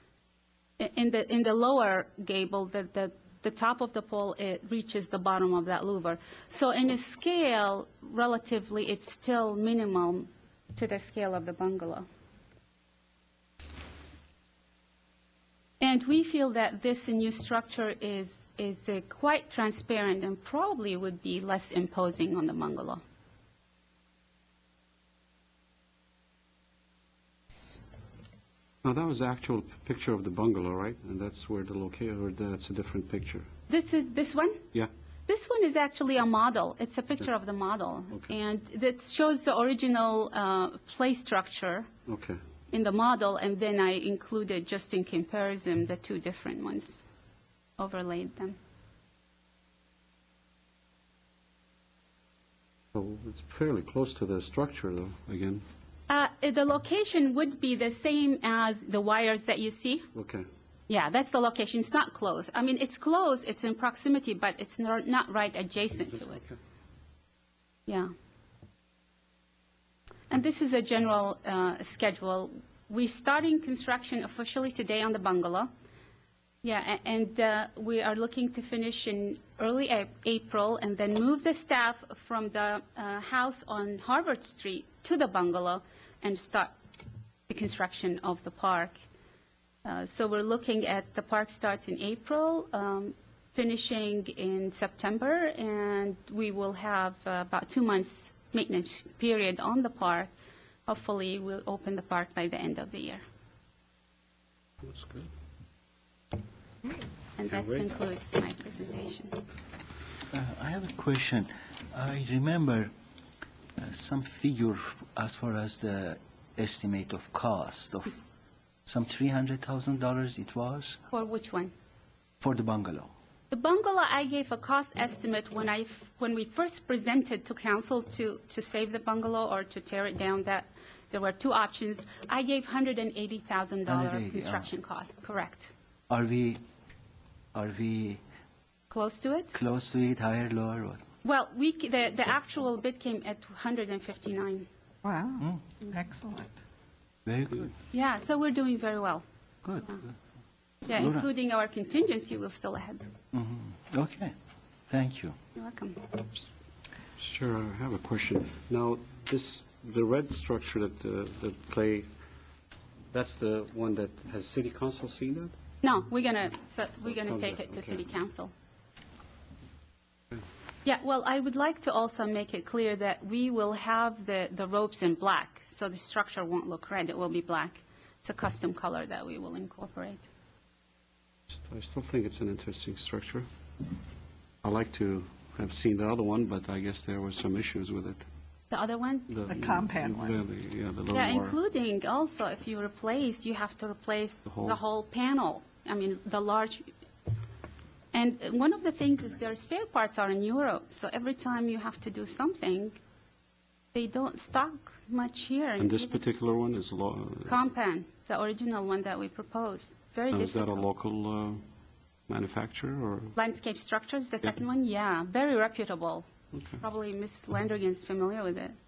I- In the, in the lower gable, the, the, the top of the pole, it reaches the bottom of that louver. So in a scale, relatively, it's still minimal to the scale of the bungalow. And we feel that this new structure is, is uh, quite transparent and probably would be less imposing on the bungalow. Now, that was the actual p- picture of the bungalow, right? And that's where the location, or that's a different picture? This is, this one? Yeah? This one is actually a model. It's a picture of the model. Okay. And that shows the original uh, play structure Okay. in the model, and then I included, just in comparison, the two different ones, overlaid them. So it's fairly close to the structure, though, again. Uh, The location would be the same as the wires that you see. Okay. Yeah, that's the location. It's not close. I mean, it's close, it's in proximity, but it's nor- not right adjacent to it. Okay. Yeah. And this is a general uh, schedule. We're starting construction officially today on the bungalow. Yeah, a- and uh, we are looking to finish in early A- April and then move the staff from the uh, house on Harvard Street to the bungalow and start the construction of the park. Uh, So we're looking at the park starts in April, um, finishing in September, and we will have uh, about two months maintenance period on the park. Hopefully, we'll open the park by the end of the year. That's good. And that Can't wait. concludes my presentation. Uh, I have a question. I remember uh, some figure as far as the estimate of cost of some $300,000 it was For which one? for the bungalow. The bungalow, I gave a cost estimate when I, f- when we first presented to council to, to save the bungalow or to tear it down, that, there were two options. I gave $180,000 $180,000, construction cost, correct. Are we are we Close to it? close to it, higher, lower? What? Well, we, c- the, the actual bid came at 159. Wow, excellent. Very good. Yeah, so we're doing very well. Good. Yeah, Laura. including our contingency, we're still ahead. hmm Okay. Thank you. You're welcome. Sure, I have a question. Now, this, the red structure that, uh, that Clay, that's the one that, has city council seen that? No, we're gonna, so, we're gonna Okay, take it to okay. city council. Okay. Yeah, well, I would like to also make it clear that we will have the, the ropes in black, so the structure won't look red, it will be black. It's a custom color that we will incorporate. I still think it's an interesting structure. I like to have seen the other one, but I guess there were some issues with it. The other one? The compound one. the- the- Yeah, the little Yeah, more- including also if you replace, you have to replace The whole- the whole panel, I mean, the large. And one of the things is their spare parts are in Europe, so every time you have to do something, they don't stock much here. And this even particular one is lo, Compan, the original one that we proposed, very now, Oh, is that a difficult. local uh, manufacturer or? Landscape Structures, the second one, yeah, very reputable. Okay. Probably Ms. Landrigan's familiar with it.